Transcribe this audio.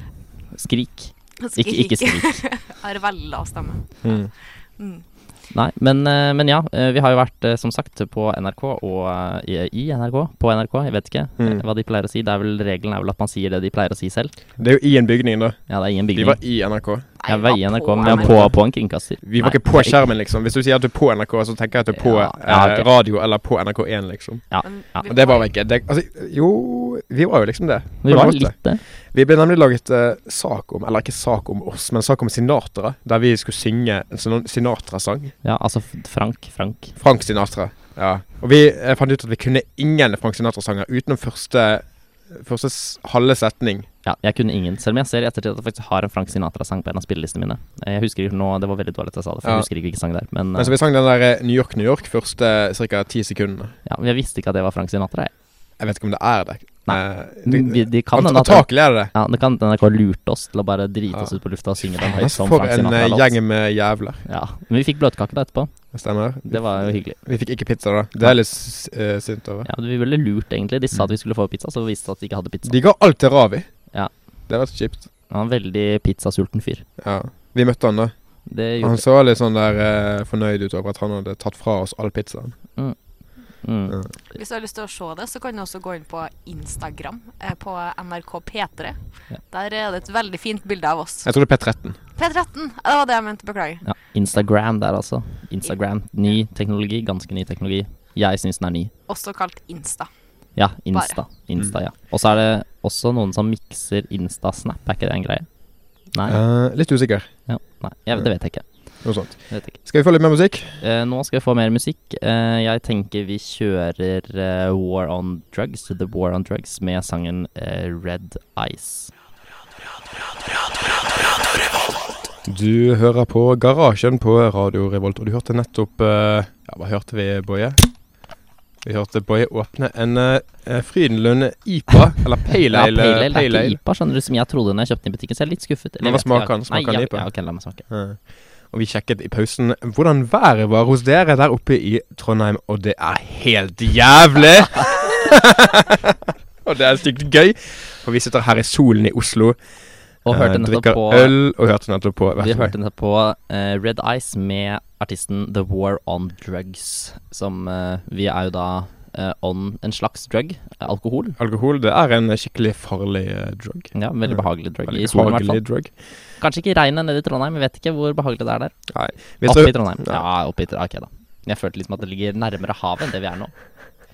Skrik. Ikke, ikke skrik. Har veldig lav stemme. Mm. Mm. Nei, men, eh, men ja. eh, Vi har jo vært, eh, som sagt, på NRK og eh, i i NRK. På NRK, jeg vet ikke eh, Mm. hva de pleier å si. Det er vel, regelen er vel at man sier det de pleier å si selv. Det er jo i en bygning, da. Ja, det er ingen Vi bygning. var i NRK. Ja, vi var i NRK, men vi var NRK. på, på en kringkaster. Vi var Nei, ikke på skjermen, liksom. Hvis du sier at du er på NRK, så tenker jeg at du er på Ja, ja, eh, ok. radio eller på NRK1, liksom. Men ja. vi Og det var var- vi ikke. Det, altså, jo Vi var jo liksom det. på Vi en var måte. litt eh, det. Vi ble nemlig laget eh, sak om, eller ikke sak om oss, men sak om Sinatra. Der vi skulle synge en sånn Sinatra-sang. Ja, altså F- Frank, Frank. Frank Sinatra. Ja. Og vi eh, fant ut at vi kunne ingen Frank Sinatra-sanger utenom første, første s- halve setning. Ja, jeg kunne ingen. Selv om jeg ser i ettertid at jeg faktisk har en Frank Sinatra-sang på en av spillelistene mine. Eh, Jeg husker ikke nå, det var veldig dårlig at jeg sa det, for Ja. jeg husker ikke hvilken sang det er. Men, Men så vi sang den der eh, New York, New York første ca. ti sekundene. eh, ja, men jeg visste ikke at det var Frank Sinatra, jeg. Jeg vet ikke om det er det. Nei. Eh, De, de kan Ant- hende at Antakelig er det det. ja, det kan hende NRK lurte oss til å bare drite oss Ja. ut på lufta og synge den Faen, høyt ass, som For Frank en eh, Sinatra-låt. gjeng med jævler. Ja. Men vi fikk bløtkake da etterpå. Det stemmer. Det var jo hyggelig. Vi fikk ikke pizza, da. Det er litt s- eh, sint over. Ja, men Vi ble lurt, egentlig. De sa at vi skulle få pizza, så viste det at de ikke hadde pizza. De ga alt til Ravi. Ja. Det var kjipt. Han var en veldig pizzasulten fyr. Ja. Vi møtte han da. Det Han gjorde så litt sånn der eh, fornøyd ut over at han hadde tatt fra oss all pizzaen. mm. Hvis du har lyst til å se det, så kan du også gå inn på Instagram eh, på NRK P3. Ja. Der er det et veldig fint bilde av oss. Jeg tror det er P13. P13! Ja, Det var det jeg mente, beklager. Ja, Instagram der, altså. Instagram. Ny teknologi. Ganske ny teknologi. Jeg syns den er ny. Også kalt Insta. Ja, Insta. Insta, ja. Og så er det også noen som mikser Insta-snap. Er ikke det en greie? Nei. Eh, litt usikker. Ja. Nei jeg, det vet jeg ikke. Noe sånt. Det Vet jeg ikke. Skal vi få litt mer musikk? Eh, nå skal vi få mer musikk. Eh, jeg tenker vi kjører eh, War on Drugs, The War on Drugs, med sangen eh, Red Ice. Du hører på Garasjen på Radio Revolt, og du hørte nettopp eh, Ja, hva hørte vi, Boje? Vi hørte Boje åpne en uh, Frydenlund IPA, eller eh, Pale Ale. ja, pale ale. Det pale er ale. ikke IPA, skjønner du, som jeg trodde når jeg kjøpte den i butikken, så jeg er litt skuffet. Men hva jeg vet ikke, jeg- smaker den? Smaker Nei, den ja, IPA? Ja, ok, la meg smake. Eh, Og vi sjekket i pausen hvordan været var hos dere der oppe i Trondheim, og det er helt jævlig! og det er stygt gøy, for vi sitter her i solen i Oslo, Og eh, hørte nettopp drikker på øl og hørte nettopp på Vi hørte den på eh, Red Eyes med artisten The War on Drugs. Som eh, Vi er jo da eh, on en slags drug. eh, Alkohol. Alkohol det er en skikkelig farlig eh, drug. Ja, Veldig Ja, behagelig drug. Veldig I solen, i hvert behagelig fall. drug. Kanskje ikke i regnet nede i Trondheim. Jeg vet ikke hvor behagelig det er der. Vi Oppe i tror, Trondheim. Ja. Ja, oppe i Trondheim. Ok, da. Jeg følte liksom at det ligger nærmere havet enn det vi er nå.